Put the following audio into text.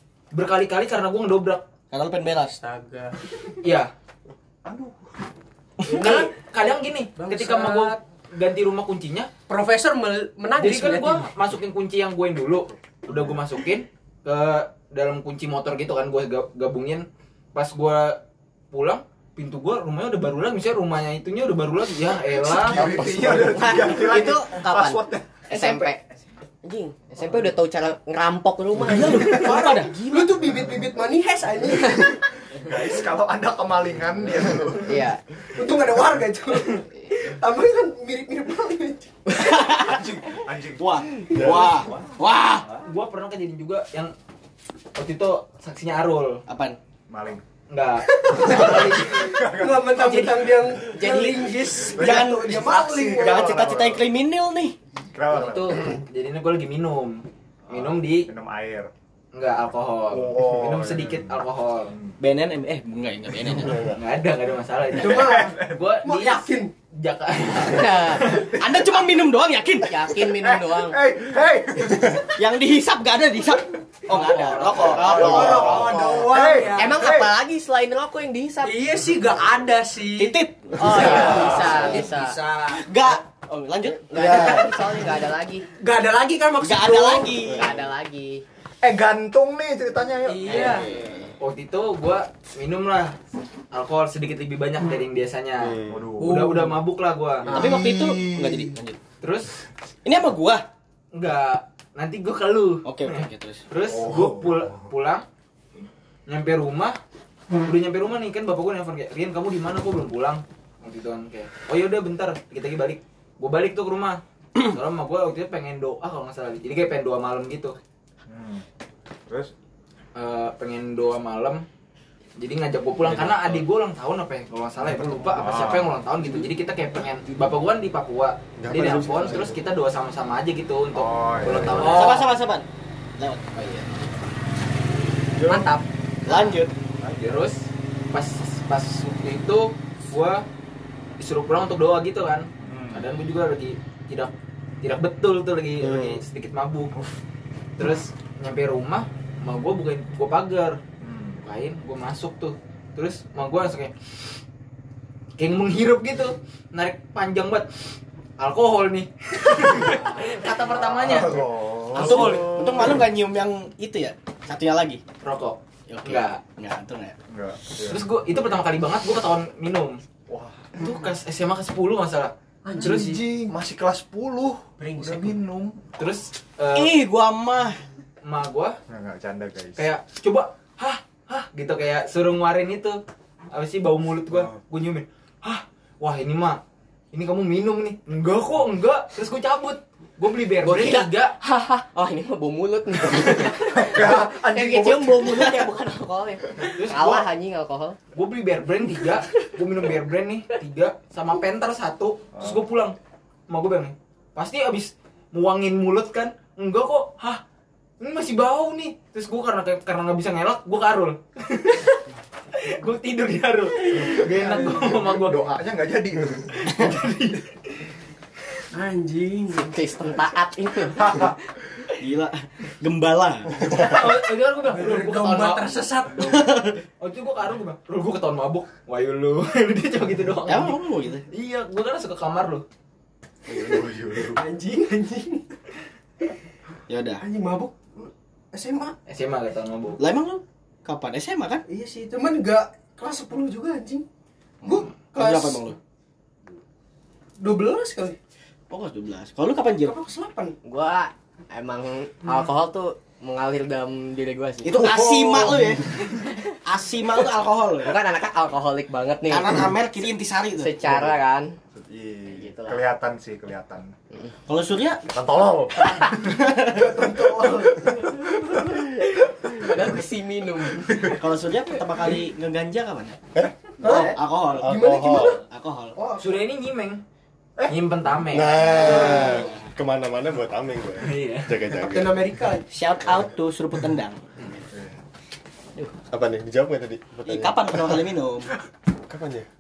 berkali-kali karena gue ngedobrak Karena lu pengen berak. astaga iya Aduh. karena kadang gini Bangsat. ketika emak gue ganti rumah kuncinya profesor mel- menagih jadi kan gue sebenarnya. masukin kunci yang gue dulu udah gue masukin ke dalam kunci motor gitu kan gue gabungin pas gue pulang pintu gue rumahnya udah baru lagi misalnya rumahnya itunya udah baru lagi ya elah Security-nya udah diganti lagi. Nah, itu kapan? Passwordnya. SMP. Anjing, SMP udah tahu cara ngerampok rumah. Parah dah. lu tuh bibit-bibit manihes anjing Guys, kalau ada kemalingan dia dulu. Iya. untung ada warga cuy abang kan mirip-mirip banget anjing. Anjing, anjing. Wah. Wah. Wah. gue pernah kejadian juga yang waktu itu saksinya Arul Apaan? Maling. Enggak. nggak mentang-mentang dia jadi- linggis Jangan- dia maling Jangan cita-citain kriminal nih. Kenapa? itu jadinya gue lagi minum. Minum di minum air. enggak alkohol. Oh. minum sedikit alkohol. BNN eh enggak enggak BNN. Enggak ada, enggak ada masalah itu. cuma gue mau di yakin Jakarta. Nah, Anda cuma minum doang yakin? Ya. yakin minum doang. Hey, hey. Yang dihisap gak ada dihisap. Oh enggak ada. Rokok. Rokok. Oh, doang Hey, ya. Emang Hey. apa lagi selain rokok yang dihisap? iya sih gak ada sih Titit. Oh iya, bisa, bisa. bisa Enggak. Oh, lanjut. Gak Ya. ada lagi, soalnya gak ada lagi. gak ada lagi kan maksud Enggak ada lu? lagi. Gak ada lagi. Eh, gantung nih ceritanya yuk. iya Waktu itu gue minum lah alkohol sedikit lebih banyak dari yang biasanya. Waduh. Udah udah mabuk lah gue. Tapi waktu itu enggak jadi lanjut. Terus Ini sama gua. enggak nanti gue keluh. Oke, oke, oke terus. Terus gue pulang nyampe rumah udah nyampe rumah nih kan bapak gue nelfon kayak Rian kamu di mana kok belum pulang waktu itu kan kayak oh ya udah bentar kita lagi balik gue balik tuh ke rumah soalnya emak gue waktu itu pengen doa kalau nggak salah jadi kayak pengen doa malam gitu Hmm. Terus Eh, pengen doa malam jadi ngajak gue pulang karena adik gue ulang tahun apa ya kalau nggak salah ya gue lupa apa siapa yang ulang tahun gitu jadi kita kayak pengen bapak gue kan di Papua Nggak dia apa-apa, nelfon sih. terus kita doa sama-sama aja gitu untuk Oh, iya, ulang iya. tahun Sabar, sabar, sabar. Lewat. Oh iya. mantap Lanjut. terus pas pas waktu itu gua disuruh pulang untuk doa gitu kan Hmm. kadang gua juga lagi tidak tidak betul tuh lagi Hmm. lagi sedikit mabuk terus nyampe rumah mau gua bukain gua pagar hmm. bukain gua masuk tuh terus mau gua langsung kayak kayak menghirup gitu narik panjang banget alkohol nih kata pertamanya Untung, alkohol untung malu gak nyium yang itu ya. Satunya lagi. rokok Ya, Oke. Nggak. Enggak, untung ya. enggak. Iya. Terus gue itu pertama kali banget gue ketahuan minum. Wah. Itu kelas SMA ke 10 masalah. Terus Anjing, masih kelas 10. Udah minum. terus Ih, eh gua mah. ma gue Enggak, enggak canda, guys. kayak coba hah hah gitu kayak suruh ngeluarin itu apa sih bau mulut gue gue nyiumin hah wah ini mah ini kamu minum nih enggak kok enggak terus gue cabut gue beli bear Gua brand kira. tiga Haha, oh ini mah bau mulut nih. Enggak, Yang kecium bau mulut ya bukan alkoholnya. Terus Salah gua- anjing alkohol. gue beli bear brand tiga gue minum bear brand nih tiga sama pentar satu terus gue pulang mau gue bilang pasti abis muangin mulut kan enggak kok hah ini masih bau nih terus gue karena karena nggak bisa ngelak gue karul gue tidur di karul gak enak gue sama gue Doanya enggak jadi. anjing Kristen taat ini. Gila. Gembala. oh, itu kan gue bilang, lu gue ketahuan Domba mabuk. tersesat. Oh itu gue ke Arul gue bilang, lu gue ketahuan mabuk. Wahyu lu, dia cuma gitu doang. Emang anjing. kamu mau gitu? Iya, gue kan suka kamar lu. Anjing, anjing. Ya udah. Anjing mabuk. SMA. SMA gak ketahuan mabuk. Lah emang lu kapan SMA kan? Iya sih, cuman enggak kelas 10 juga anjing. Gua Kelas kelas berapa emang lu? 12 kali. Oh, kelas 12. Kalau lu kapan, Jir? Apa kelas 8? Gua emang alkohol tuh mengalir dalam diri gua sih. Itu asima lu ya. Asima lu alkohol lu. Bukan kan anaknya alkoholik banget nih. Kanan Amer kiri intisari tuh. Secara kan. Iya, Gitu lah. kelihatan sih kelihatan. Kalau Surya Kan tolol. Padahal gua sih minum. Kalau Surya pertama kali ngeganja kapan? ya? Oh, Hah? Alkohol. Alkohol. Alkohol. Eh? Oh, Surya ini nyimeng. Nyimpen tameng. Nah, kemana-mana buat tameng gue. Iya. Captain Jaga-jaga. Amerika. Shout out to seruput tendang. Apa nih? Dijawab nggak tadi? Ih, pertanyaan? kapan pertama kali minum? Kapan ya?